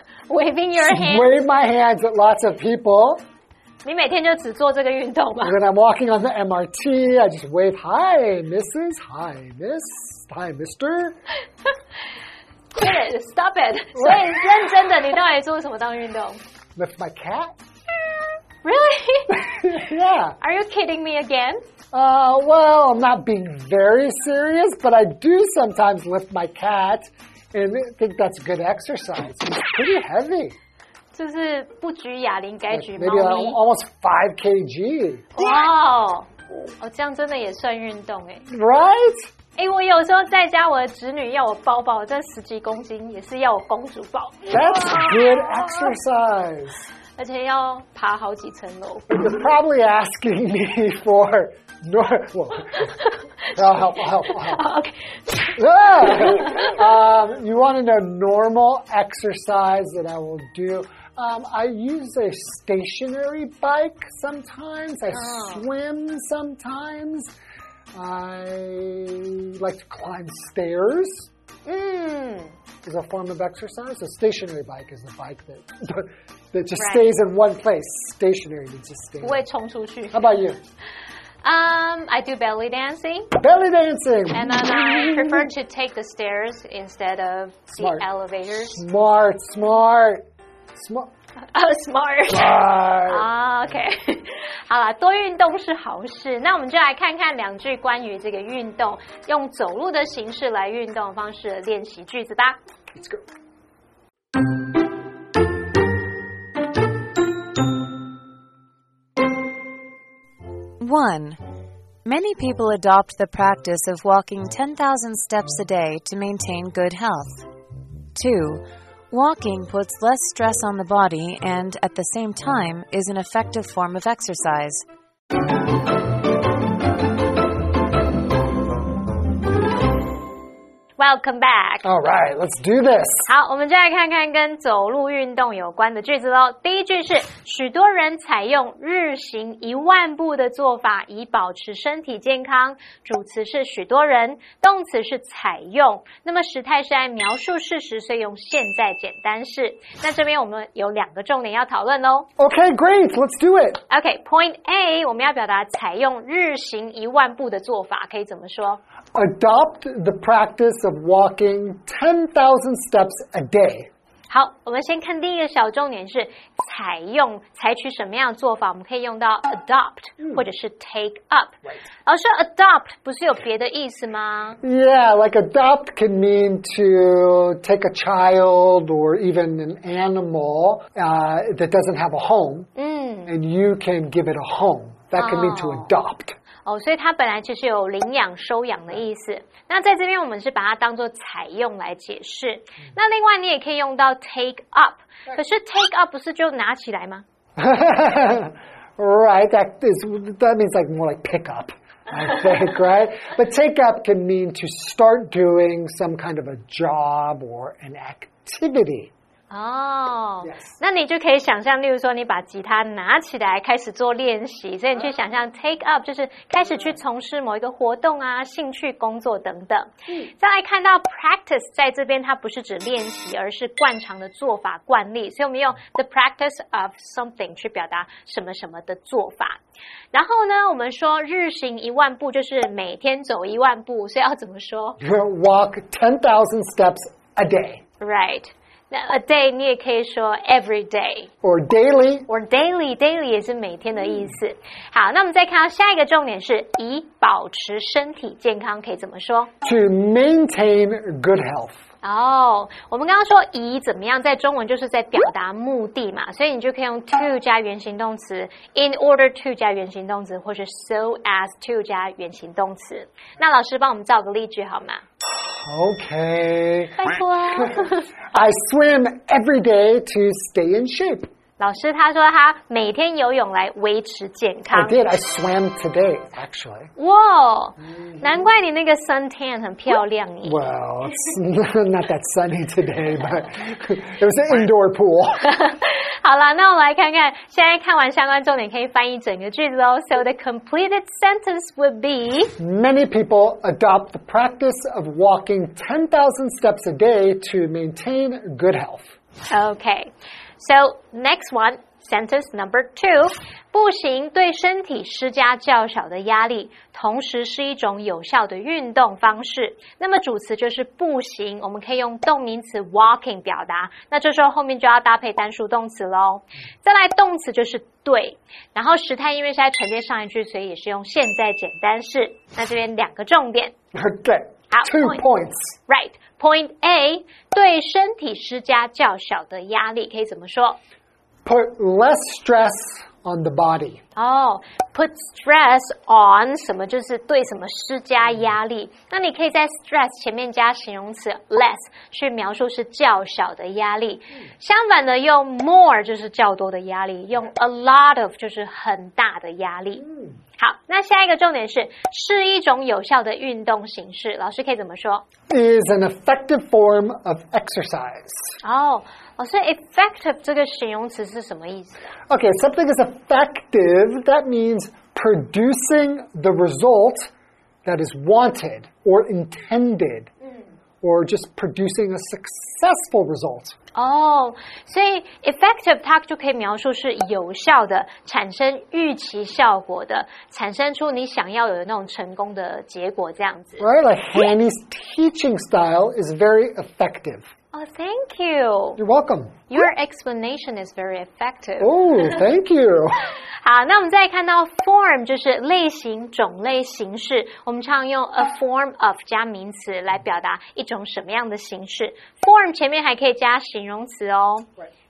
Waving your hand. Wave my hands at lots of people. 你每天就只做这个运动 吗？ When I'm walking on the MRT, I just wave, hi, Mrs. Hi, Miss. Hi, Mister. 对，Stop it！所 以认真的，你到底做什么当运动 Lift my cat. ？Really? yeah. Are you kidding me again? Uh, well, I'm not being very serious, but I do sometimes lift my cat and think that's good exercise. It's pretty heavy. 就是不举哑铃，改举 Maybe 猫 like 咪。 almost 5 kg. 哇哦，哦，这样真的也算运动哎。 Right? 哎，我有时候在家，我的侄女要我抱抱，这十几公斤也是要我公主抱。 That's good exercise. 而且要爬好几层楼。 You're probably asking me for. No, well, I'll help, I'll help, I'll help. OK， Ah! um, you want to know normal exercise that I will do? Um, I use a stationary bike sometimes. I Oh. swim sometimes. I like to climb stairs 嗯， is a form of exercise. A stationary bike is the bike that that just Right. stays in one place. Stationary means just stay. 不会冲出去。 How about you? Um, I do belly dancing, Belly dancing. and then I prefer to take the stairs instead of the Smart. elevators. smart, smart, smart. Oh, smart. smart. 啊，OK、o k 好啦，多运动是好事。那我们就来看看两句关于这个运动，用走路的形式来运动的方式练习句子吧。 Let's go. One. Many people adopt the practice of walking 10,000 steps a day to maintain good health. Two. Walking puts less stress on the body and, at the same time, is an effective form of exercise. Welcome back. All right, let's do this. 好，我们就来看看跟走路运动有关的句子喽。第一句是：许多人采用日行一万步的做法以保持身体健康。主词是许多人，动词是采用。那么时态是按描述事实，所以用现在简单式。那这边我们有两个重点要讨论喽。 Okay, great. Let's do it. OK，Point、A，我们要表达采用日行一万步的做法，可以怎么说？ Adopt the practice of walking 10,000 steps a day. 好，我们先看第一个小重点是采用采取什么样的做法，我们可以用到 adopt、或者是 take up。老师，adopt 不是有别的意思吗？ Yeah, like adopt can mean to take a child or even an animal uh, that doesn't have a home, 嗯， and you can give it a home. That can mean to Oh. adopt. 哦，所以它本来其实有领养、收养的意思。那在这边我们是把它当做采用来解释。那另外你也可以用到 take up，可是 take up 不是就拿起来吗？ right, that is that means like more like pick up, I think, right? But take up can mean to start doing some kind of a job or an activity. 哦 Yes. 那你就可以想象，例如说，你把吉他拿起来开始做练习，所以你去想象 take up 就是开始去从事某一个活动啊、兴趣、工作等等。再来看到 practice 在这边，它不是指练习，而是惯常的做法、惯例，所以我们用 the practice of something 去表达什么什么的做法。然后呢，我们说日行一万步就是每天走一万步，所以要怎么说 Walk 10,000 steps a day ？Right？那 a day 你也可以说 every day。 or daily. or daily daily 也是每天的意思。好，那我们再看到下一个重点是以保持身体健康，可以怎么说？ to maintain good health. 哦、我们刚刚说以怎么样，在中文就是在表达目的嘛，所以你就可以用 to 加原形动词，in order to 加原形动词，或是 so as to 加原形动词。那老师帮我们造个例句好吗？ Okay. 拜托啊。 I swim every day to stay in shape. 老师他说他每天游泳来维持健康 I。did. I swam today, actually. 哇，难怪你那个 suntan 很漂亮耶。 Well, it's not that sunny today, but it was an indoor pool. 好了，那我们来看看，现在看完相关重点，可以翻译整个句子哦。So the completed sentence would be Many people adopt the practice of walking 10,000 steps a day to maintain good health. okay. So next one, sentence number two，步行对身体施加较小的压力，同时是一种有效的运动方式。那么主词就是步行，我们可以用动名词 walking 表达。那这时候后面就要搭配单数动词喽。再来动词就是对，然后时态因为是在承接上一句，所以也是用现在简单式。那这边两个重点。 Okay, Out two point. points. Right. Point A，对身体施加较小的压力，可以怎么说？ Put less stress on the body. 哦、p u t stress on 什么就是对什么施加压力。那你可以在 stress 前面加形容词 less 去描述是较小的压力。相反的，用 more 就是较多的压力，用 a lot of 就是很大的压力。好，那下一个重点是，是一种有效的运动形式。老师可以怎么说？ Is an effective form of exercise. 哦，老师，effective 这个形容词是什么意思？ Okay, something is effective, that means producing the result that is wanted or intended, or just producing a successful result. 哦，所以 effective 它就可以描述是有效的，产生预期效果的，产生出你想要有的那种成功的结果，这样子。 Right? Like Hanny's teaching style is very effective. 哦、t h a n k you. You're welcome. Your explanation is very effective. Oh, thank you. 哦好，那我们再看到 form 就是类型、种类、形式。我们常用 a form of 加名词来表达一种什么样的形式。form 前面还可以加形容词哦。